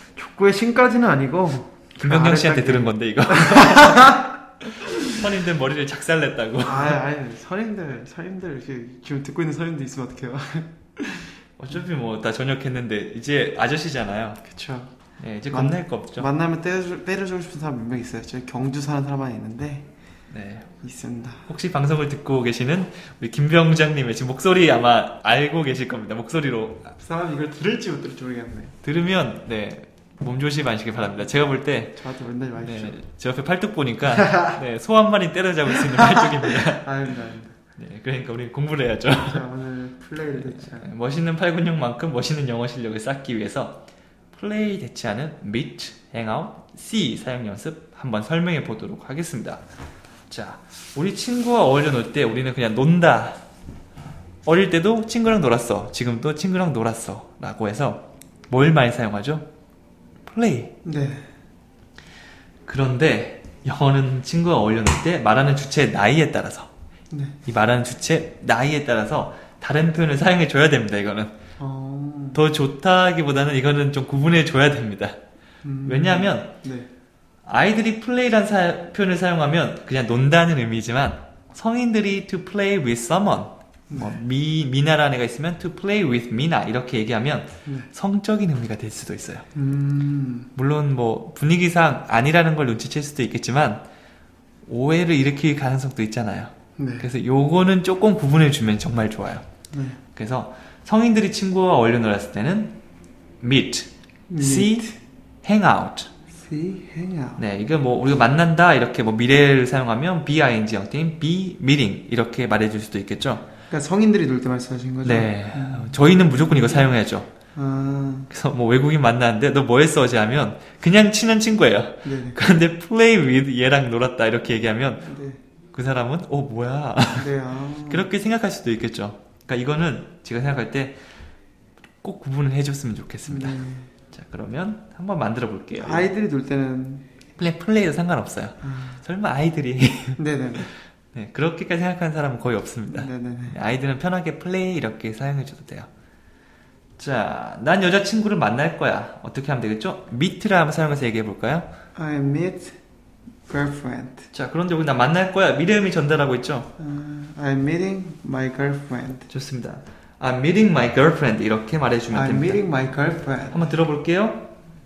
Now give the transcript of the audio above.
족구의 신까지는 아니고 김병경 그 씨한테 아래까지- 들은 건데 이거. 선임들 머리를 작살냈다고. 아, 아니, 선임들, 선임들 이렇게 지금 듣고 있는 선임들 있으면 어떡해요? 어차피 뭐 다 전역했는데 이제 아저씨잖아요. 그쵸. 네, 이제 만- 겁낼 거 없죠. 만나면 때려주, 때려주고 싶은 사람 몇 명 있어요. 저 경주 사는 사람 하나 있는데 네. 있습니다. 혹시 방송을 듣고 계시는 우리 김병장님의 지금 목소리 아마 알고 계실 겁니다. 목소리로 그 사람이 이걸 들을지 못 들을지 모르겠네. 들으면 네 몸조심하시길 바랍니다. 제가 볼 때 저한테 맨날 많이 주죠. 네, 제 옆에 팔뚝 보니까 네, 소 한 마리 때려잡을 수 있는 팔뚝입니다. 아닙니다, 아닙니다. 네, 그러니까 우리 공부를 해야죠. 자, 오늘 플레이를 대체. 네, 멋있는 팔 근육만큼 멋있는 영어 실력을 쌓기 위해서 플레이 대체하는 meet, hangout, see 사용 연습 한번 설명해 보도록 하겠습니다. 자, 우리 친구와 어울려 놀 때 우리는 그냥 논다. 어릴 때도 친구랑 놀았어. 지금도 친구랑 놀았어. 라고 해서 뭘 많이 사용하죠? 플레이. 네. 그런데 영어는 친구와 어울려 놀 때 말하는 주체의 나이에 따라서 네. 이 말하는 주체 나이에 따라서 다른 표현을 사용해 줘야 됩니다. 이거는. 어. 더 좋다기보다는 이거는 좀 구분해 줘야 됩니다. 음. 왜냐하면 네. 아이들이 play란 사- 표현을 사용하면 그냥 논다는 의미지만 성인들이 to play with someone, 네. 뭐 미, 미나라는 애가 있으면 to play with 미나 이렇게 얘기하면 네. 성적인 의미가 될 수도 있어요. 음. 물론 뭐 분위기상 아니라는 걸 눈치챌 수도 있겠지만 오해를 일으킬 가능성도 있잖아요. 네. 그래서 요거는 조금 구분해 주면 정말 좋아요. 네. 그래서 성인들이 친구와 어울려 놀았을 때는 meet, 네. see, hang out. see, hang out. 네, 이게 뭐 우리가 만난다 이렇게 뭐 미래를 사용하면 be ing 형태인 be meeting 이렇게 말해줄 수도 있겠죠. 그러니까 성인들이 놀 때 말씀하신 거죠? 음. 네, 저희는 무조건 이거 사용해야죠. 아, 그래서 뭐 외국인 만나는데 너 뭐했어 어제 하면 그냥 친한 친구예요. 네네. 그런데 play with 얘랑 놀았다 이렇게 얘기하면 네. 그 사람은 어 뭐야 네, 아. 그렇게 생각할 수도 있겠죠. 그러니까 이거는 제가 생각할 때 꼭 구분을 해줬으면 좋겠습니다. 네. 자 그러면 한번 만들어 볼게요. 아이들이 놀 때는. 플레이 플레이도 상관없어요. 아, 설마 아이들이 네네네. 네, 그렇게까지 생각하는 사람은 거의 없습니다. 네네네. 아이들은 편하게 플레이 이렇게 사용해줘도 돼요. 자, 난 여자친구를 만날 거야. 어떻게 하면 되겠죠? meet라 한번 사용해서 얘기해 볼까요? I meet girlfriend. 자, 그런데 우리 나 만날 거야. 미래음이 전달하고 있죠? 아, I'm meeting my girlfriend. 좋습니다. I'm meeting my girlfriend 이렇게 말해주면 I'm 됩니다. meeting my girlfriend. 한번 들어볼게요.